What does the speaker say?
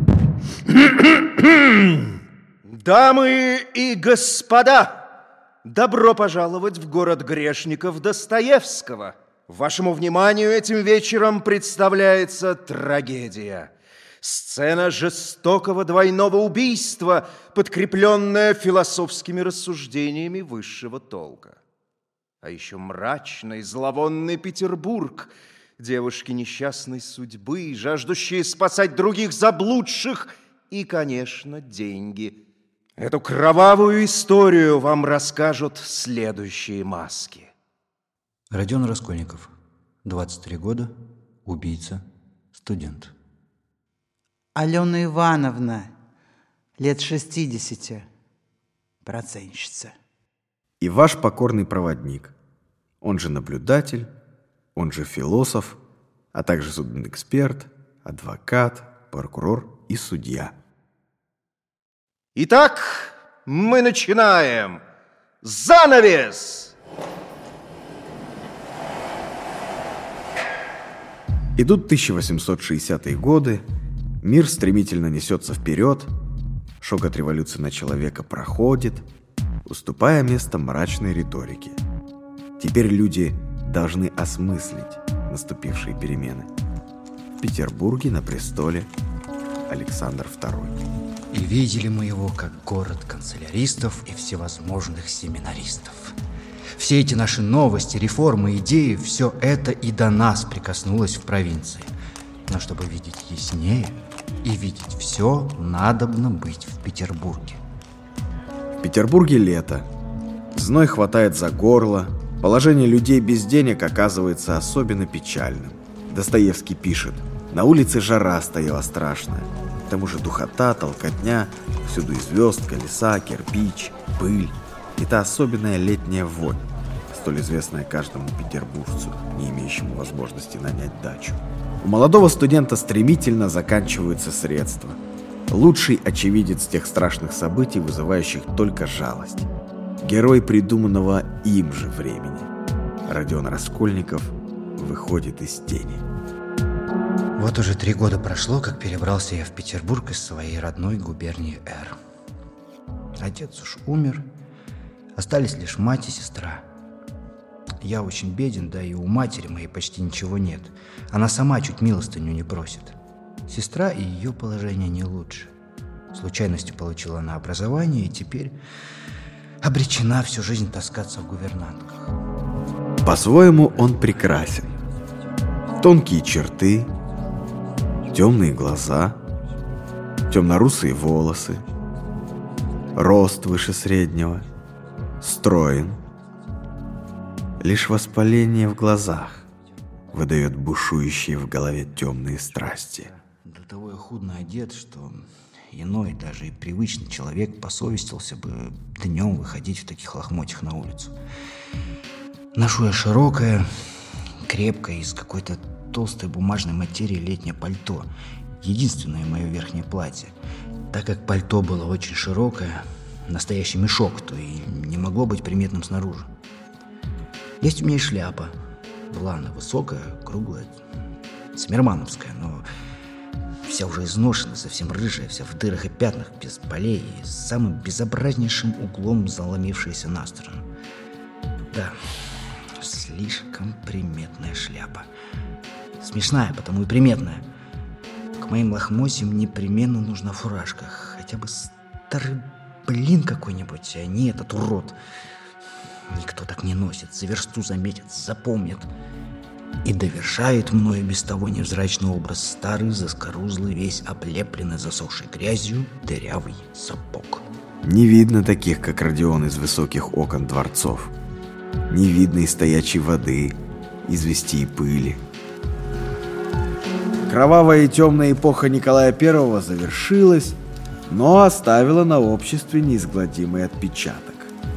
Дамы и господа, добро пожаловать в город грешников Достоевского. Вашему вниманию этим вечером представляется трагедия. Сцена жестокого двойного убийства, подкрепленная философскими рассуждениями высшего толка. А еще мрачный, зловонный Петербург, девушки несчастной судьбы, жаждущие спасать других заблудших и, конечно, деньги – Эту кровавую историю вам расскажут следующие маски. Родион Раскольников, 23 года, убийца, студент. Алена Ивановна, лет 60, процентщица. И ваш покорный проводник, он же наблюдатель, он же философ, а также судмедэксперт, адвокат, прокурор и судья – Итак, мы начинаем. Занавес! Идут 1860-е годы, мир стремительно несется вперед, шок от революции на человека проходит, уступая место мрачной риторике. Теперь люди должны осмыслить наступившие перемены. В Петербурге на престоле Александр II. И видели мы его как город канцеляристов и всевозможных семинаристов. Все эти наши новости, реформы, идеи, все это и до нас прикоснулось в провинции. Но чтобы видеть яснее и видеть все, надобно быть в Петербурге. В Петербурге лето. Зной хватает за горло. Положение людей без денег оказывается особенно печальным. Достоевский пишет, на улице жара стояла страшная тому же духота, толкотня, всюду и звездка, леса, кирпич, пыль и та особенная летняя вонь, столь известная каждому петербуржцу, не имеющему возможности нанять дачу. У молодого студента стремительно заканчиваются средства. Лучший очевидец тех страшных событий, вызывающих только жалость. Герой придуманного им же времени. Родион Раскольников выходит из тени. Вот уже три года прошло, как перебрался я в Петербург из своей родной губернии Р. Отец уж умер, остались лишь мать и сестра. Я очень беден, да и у матери моей почти ничего нет. Она сама чуть милостыню не просит. Сестра и ее положение не лучше. Случайностью получила она образование и теперь обречена всю жизнь таскаться в гувернантках. По-своему он прекрасен. Тонкие черты, темные глаза, темно-русые волосы, рост выше среднего, строен. Лишь воспаление в глазах выдает бушующие в голове темные страсти. До того я худно одет, что иной, даже и привычный человек посовестился бы днем выходить в таких лохмотьях на улицу. Ношу я широкое, крепкое, из какой-то толстой бумажной материи летнее пальто, единственное мое верхнее платье. Так как пальто было очень широкое, настоящий мешок, то и не могло быть приметным снаружи. Есть у меня и шляпа. Была она высокая, круглая, смермановская, но вся уже изношена, совсем рыжая, вся в дырах и пятнах, без полей и с самым безобразнейшим углом заломившаяся на сторону. Да, слишком приметная шляпа. Смешная, потому и приметная. К моим лохмотьям непременно нужна фуражка. Хотя бы старый блин какой-нибудь, а не этот урод. Никто так не носит, за версту заметит, запомнит. И довершает мною без того невзрачный образ старый, заскорузлый, весь облепленный засохшей грязью, дырявый сапог. Не видно таких, как Родион из высоких окон дворцов. Не видно и стоячей воды, извести и пыли, Кровавая и темная эпоха Николая I завершилась, но оставила на обществе неизгладимый отпечаток.